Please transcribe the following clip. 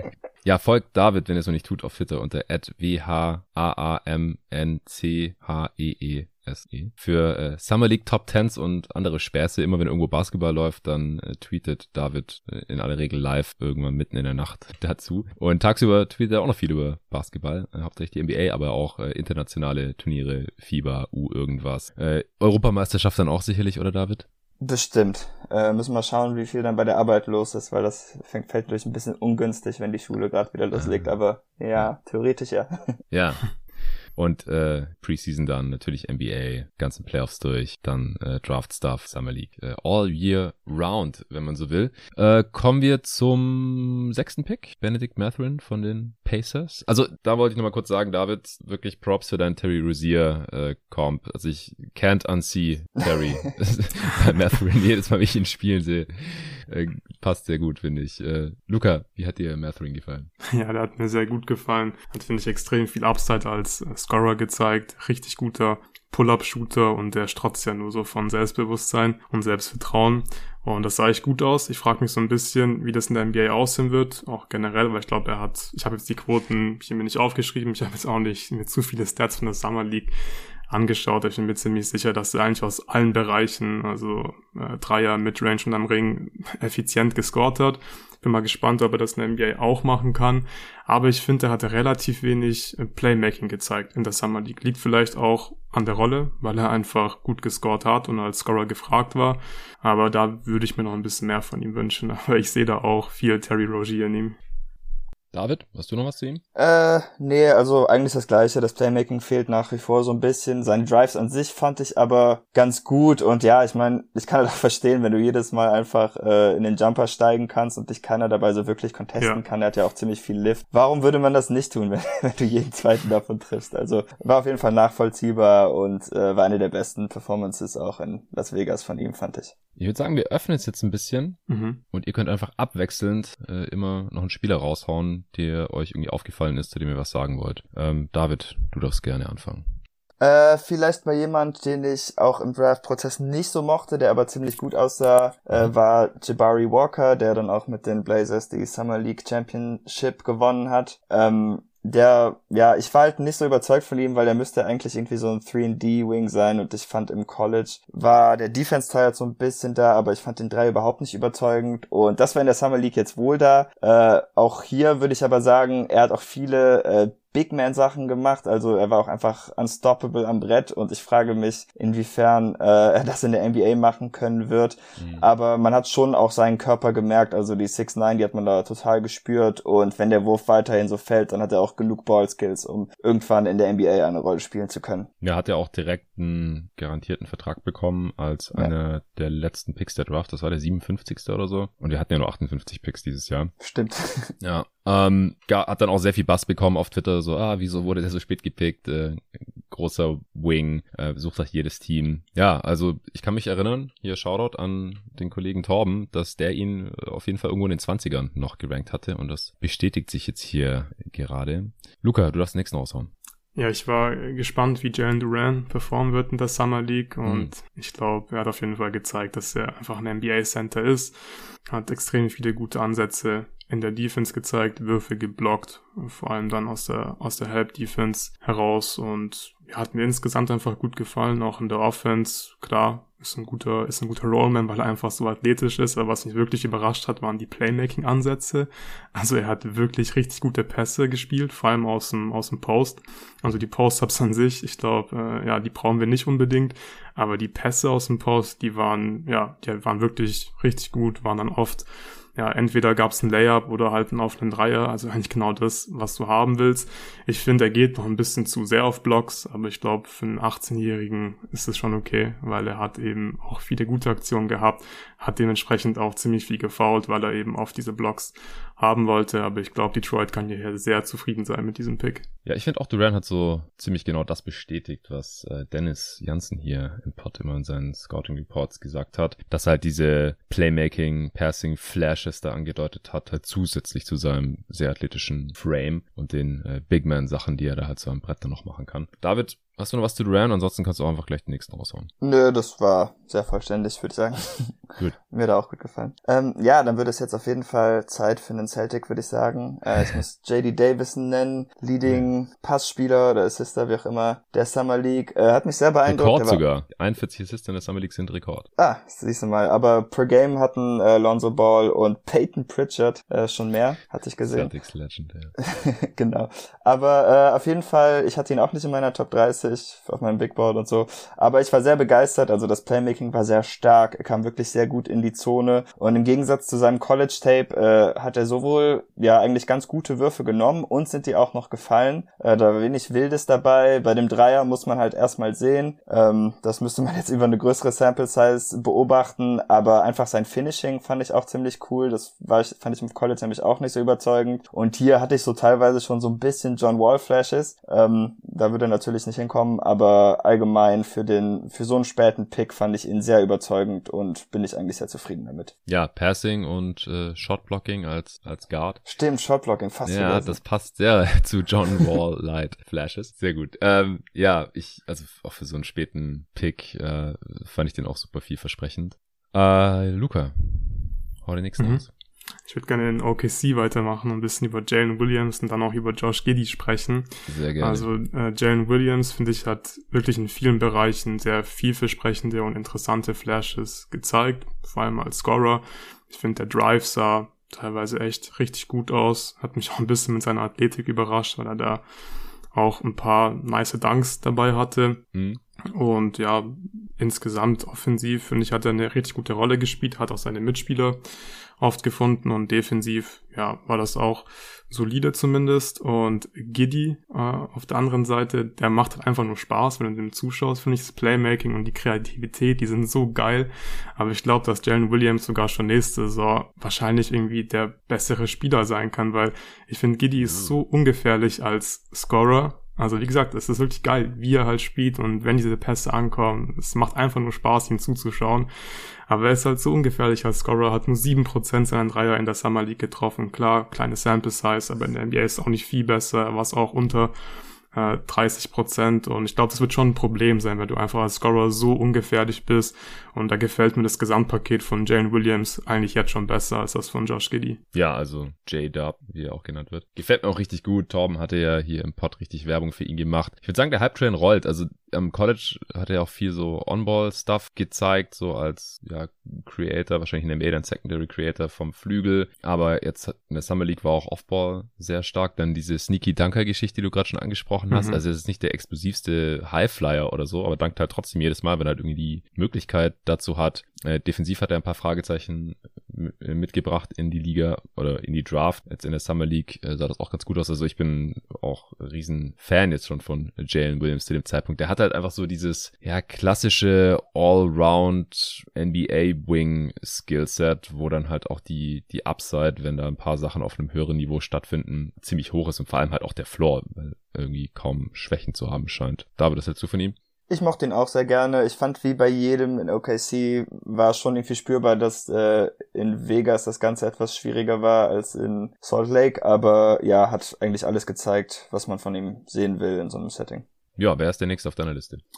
ja, folgt David, wenn er es noch nicht tut, auf Twitter unter W-H-A-A-M-N-C-H-E-E. SE. Für äh, Summer League Top Tens und andere Späße, immer wenn irgendwo Basketball läuft, dann äh, tweetet David äh, in aller Regel live irgendwann mitten in der Nacht dazu. Und tagsüber tweetet er auch noch viel über Basketball, äh, hauptsächlich die NBA, aber auch äh, internationale Turniere, FIBA, U irgendwas. Äh, Europameisterschaft dann auch sicherlich, oder David? Bestimmt. Äh, müssen wir schauen, wie viel dann bei der Arbeit los ist, weil das fängt, fällt durch ein bisschen ungünstig, wenn die Schule gerade wieder loslegt. Ah. Aber ja, theoretisch ja. Ja, Und äh, Preseason dann natürlich NBA, ganzen Playoffs durch, dann äh, Draft Stuff, Summer League, äh, all year round, wenn man so will. Äh, kommen wir zum sechsten Pick, Benedict Matherin von den Pacers. Also da wollte ich nochmal kurz sagen, David, wirklich Props für deinen Terry Rozier äh, Comp. Also ich can't unsee Terry Matherin jedes Mal, wenn ich ihn spielen sehe. Äh, passt sehr gut, finde ich. Äh, Luca, wie hat dir Matherin gefallen? Ja, der hat mir sehr gut gefallen. Hat, finde ich, extrem viel Upside als äh, Scorer gezeigt. Richtig guter Pull-Up-Shooter und der strotzt ja nur so von Selbstbewusstsein und Selbstvertrauen. Und das sah echt gut aus. Ich frage mich so ein bisschen, wie das in der NBA aussehen wird, auch generell, weil ich glaube, er hat, ich habe jetzt die Quoten hier mir nicht aufgeschrieben, ich habe jetzt auch nicht mir zu viele Stats von der Summer League angeschaut. Ich bin mir ziemlich sicher, dass er eigentlich aus allen Bereichen, also äh, Dreier, Midrange und am Ring, effizient gescored hat Bin mal gespannt, ob er das in der NBA auch machen kann. Aber ich finde, er hat relativ wenig äh, Playmaking gezeigt in der Summer League. Liegt vielleicht auch an der Rolle, weil er einfach gut gescored hat und als Scorer gefragt war. Aber da würde ich mir noch ein bisschen mehr von ihm wünschen. Aber ich sehe da auch viel Terry Rogier in ihm. David, hast du noch was zu ihm? Äh, nee, also eigentlich das gleiche. Das Playmaking fehlt nach wie vor so ein bisschen. Seine Drives an sich fand ich aber ganz gut. Und ja, ich meine, ich kann halt auch verstehen, wenn du jedes Mal einfach äh, in den Jumper steigen kannst und dich keiner dabei so wirklich contesten ja. kann. Er hat ja auch ziemlich viel Lift. Warum würde man das nicht tun, wenn, wenn du jeden zweiten davon triffst? Also war auf jeden Fall nachvollziehbar und äh, war eine der besten Performances auch in Las Vegas von ihm, fand ich. Ich würde sagen, wir öffnen es jetzt ein bisschen mhm. und ihr könnt einfach abwechselnd äh, immer noch einen Spieler raushauen, der euch irgendwie aufgefallen ist, zu dem ihr was sagen wollt. Ähm, David, du darfst gerne anfangen. Äh, vielleicht mal jemand, den ich auch im Draft-Prozess nicht so mochte, der aber ziemlich gut aussah, äh, mhm. war Jabari Walker, der dann auch mit den Blazers die Summer League Championship gewonnen hat. Ähm, der, ja, ich war halt nicht so überzeugt von ihm, weil er müsste eigentlich irgendwie so ein 3D-Wing sein und ich fand im College war der Defense-Teil so ein bisschen da, aber ich fand den 3 überhaupt nicht überzeugend und das war in der Summer League jetzt wohl da. Äh, auch hier würde ich aber sagen, er hat auch viele äh, Big Man Sachen gemacht, also er war auch einfach unstoppable am Brett und ich frage mich, inwiefern äh, er das in der NBA machen können wird. Mhm. Aber man hat schon auch seinen Körper gemerkt, also die 6'9, die hat man da total gespürt und wenn der Wurf weiterhin so fällt, dann hat er auch genug Ballskills, um irgendwann in der NBA eine Rolle spielen zu können. Er hat ja auch direkt einen garantierten Vertrag bekommen als ja. einer der letzten Picks der Draft, das war der 57. oder so und wir hatten ja nur 58 Picks dieses Jahr. Stimmt. Ja, ähm, hat dann auch sehr viel Bass bekommen auf Twitter, so, ah, wieso wurde der so spät gepickt? Äh, großer Wing, äh, besucht sich jedes Team. Ja, also ich kann mich erinnern, hier Shoutout an den Kollegen Torben, dass der ihn auf jeden Fall irgendwo in den 20ern noch gerankt hatte und das bestätigt sich jetzt hier gerade. Luca, du darfst den nächsten raushauen. Ja, ich war gespannt, wie Jalen Duran performen wird in der Summer League und mhm. ich glaube, er hat auf jeden Fall gezeigt, dass er einfach ein NBA-Center ist, hat extrem viele gute Ansätze in der Defense gezeigt, Würfe geblockt, vor allem dann aus der, aus der Help Defense heraus und hat mir insgesamt einfach gut gefallen, auch in der Offense. Klar, ist ein guter, ist ein guter Rollman, weil er einfach so athletisch ist, aber was mich wirklich überrascht hat, waren die Playmaking-Ansätze. Also er hat wirklich richtig gute Pässe gespielt, vor allem aus dem, aus dem Post. Also die Post-Ups an sich, ich glaube, äh, ja, die brauchen wir nicht unbedingt, aber die Pässe aus dem Post, die waren, ja, die waren wirklich richtig gut, waren dann oft ja, entweder gab es ein Layup oder halt einen offenen Dreier, also eigentlich genau das, was du haben willst. Ich finde, er geht noch ein bisschen zu sehr auf Blocks, aber ich glaube, für einen 18-Jährigen ist es schon okay, weil er hat eben auch viele gute Aktionen gehabt, hat dementsprechend auch ziemlich viel gefoult, weil er eben auf diese Blocks haben wollte, aber ich glaube, Detroit kann hier sehr zufrieden sein mit diesem Pick. Ja, ich finde auch Duran hat so ziemlich genau das bestätigt, was äh, Dennis Janssen hier im Pod immer in seinen Scouting Reports gesagt hat, dass halt diese Playmaking, Passing, Flashes da angedeutet hat, halt zusätzlich zu seinem sehr athletischen Frame und den äh, Big Man Sachen, die er da halt so am Brett dann noch machen kann. David, Hast du noch was zu Duran? Ansonsten kannst du auch einfach gleich den nächsten raushauen. Nö, das war sehr vollständig, würde ich sagen. Gut. Mir da auch gut gefallen. Ähm, ja, dann wird es jetzt auf jeden Fall Zeit für einen Celtic, würde ich sagen. Äh, ich muss JD Davison nennen, Leading Passspieler oder Assister, wie auch immer, der Summer League. Äh, hat mich sehr beeindruckt. Rekord sogar. 41 Assists in der Summer League sind Rekord. Ah, siehst du mal. Aber per Game hatten äh, Lonzo Ball und Peyton Pritchard äh, schon mehr, hatte ich gesehen. Celtics Legend, ja. genau. Aber äh, auf jeden Fall, ich hatte ihn auch nicht in meiner Top 30 30 auf meinem Big Board und so. Aber ich war sehr begeistert, also das Playmaking war sehr stark, er kam wirklich sehr gut in die Zone und im Gegensatz zu seinem College-Tape äh, hat er sowohl ja eigentlich ganz gute Würfe genommen und sind die auch noch gefallen. Äh, da war wenig Wildes dabei. Bei dem Dreier muss man halt erstmal sehen. Ähm, das müsste man jetzt über eine größere Sample Size beobachten, aber einfach sein Finishing fand ich auch ziemlich cool. Das war ich, fand ich im College nämlich auch nicht so überzeugend. Und hier hatte ich so teilweise schon so ein bisschen John Wall Flashes. Ähm, da würde er natürlich nicht hinkommen kommen, aber allgemein für den, für so einen späten Pick fand ich ihn sehr überzeugend und bin ich eigentlich sehr zufrieden damit. Ja, Passing und äh, Shotblocking als, als Guard. Stimmt, Shotblocking, fast Ja, vergessen. das passt sehr zu John Wall Light Flashes. Sehr gut. Ähm, ja, ich, also auch für so einen späten Pick äh, fand ich den auch super vielversprechend. Äh, Luca, hau den nächsten mhm. aus. Ich würde gerne in OKC weitermachen und ein bisschen über Jalen Williams und dann auch über Josh Giddy sprechen. Sehr gerne. Also äh, Jalen Williams, finde ich, hat wirklich in vielen Bereichen sehr vielversprechende und interessante Flashes gezeigt, vor allem als Scorer. Ich finde, der Drive sah teilweise echt richtig gut aus. Hat mich auch ein bisschen mit seiner Athletik überrascht, weil er da auch ein paar nice Dunks dabei hatte. Mhm. Und ja, insgesamt offensiv, finde ich, hat er eine richtig gute Rolle gespielt, hat auch seine Mitspieler oft gefunden und defensiv, ja, war das auch solide zumindest. Und Giddy äh, auf der anderen Seite, der macht halt einfach nur Spaß, wenn du dem zuschaust, finde ich das Playmaking und die Kreativität, die sind so geil. Aber ich glaube, dass Jalen Williams sogar schon nächste Saison wahrscheinlich irgendwie der bessere Spieler sein kann, weil ich finde, Giddy ist so ungefährlich als Scorer also wie gesagt, es ist wirklich geil, wie er halt spielt und wenn diese Pässe ankommen, es macht einfach nur Spaß, ihm zuzuschauen. Aber er ist halt so ungefährlich als Scorer, hat nur sieben Prozent seiner Dreier in der Summer League getroffen. Klar, kleine Sample Size, aber in der NBA ist auch nicht viel besser, was auch unter 30 äh, Prozent. Und ich glaube, das wird schon ein Problem sein, wenn du einfach als Scorer so ungefährlich bist. Und da gefällt mir das Gesamtpaket von Jane Williams eigentlich jetzt schon besser als das von Josh Giddy. Ja, also J-Dub, wie er auch genannt wird. Gefällt mir auch richtig gut. Torben hatte ja hier im Pod richtig Werbung für ihn gemacht. Ich würde sagen, der Hype-Train rollt. Also am College hat er auch viel so On-Ball-Stuff gezeigt, so als ja, Creator, wahrscheinlich in der NBA dann Secondary Creator vom Flügel. Aber jetzt in der Summer League war auch Off-Ball sehr stark. Dann diese Sneaky Dunker-Geschichte, die du gerade schon angesprochen hast. Mhm. Also es ist nicht der explosivste Highflyer oder so, aber dankt halt trotzdem jedes Mal, wenn er halt irgendwie die Möglichkeit dazu hat. Äh, defensiv hat er ein paar Fragezeichen äh, mitgebracht in die Liga oder in die Draft. Jetzt in der Summer League äh, sah das auch ganz gut aus. Also ich bin auch riesen Fan jetzt schon von Jalen Williams zu dem Zeitpunkt. Der hat halt einfach so dieses ja klassische Allround NBA Wing Skillset, wo dann halt auch die die Upside, wenn da ein paar Sachen auf einem höheren Niveau stattfinden, ziemlich hoch ist und vor allem halt auch der Floor, weil irgendwie kaum Schwächen zu haben scheint. David, das hältst du von ihm? Ich mochte ihn auch sehr gerne. Ich fand, wie bei jedem in OKC war schon irgendwie spürbar, dass äh, in Vegas das Ganze etwas schwieriger war als in Salt Lake. Aber ja, hat eigentlich alles gezeigt, was man von ihm sehen will in so einem Setting. Ja, wer ist der nächste auf deiner Liste?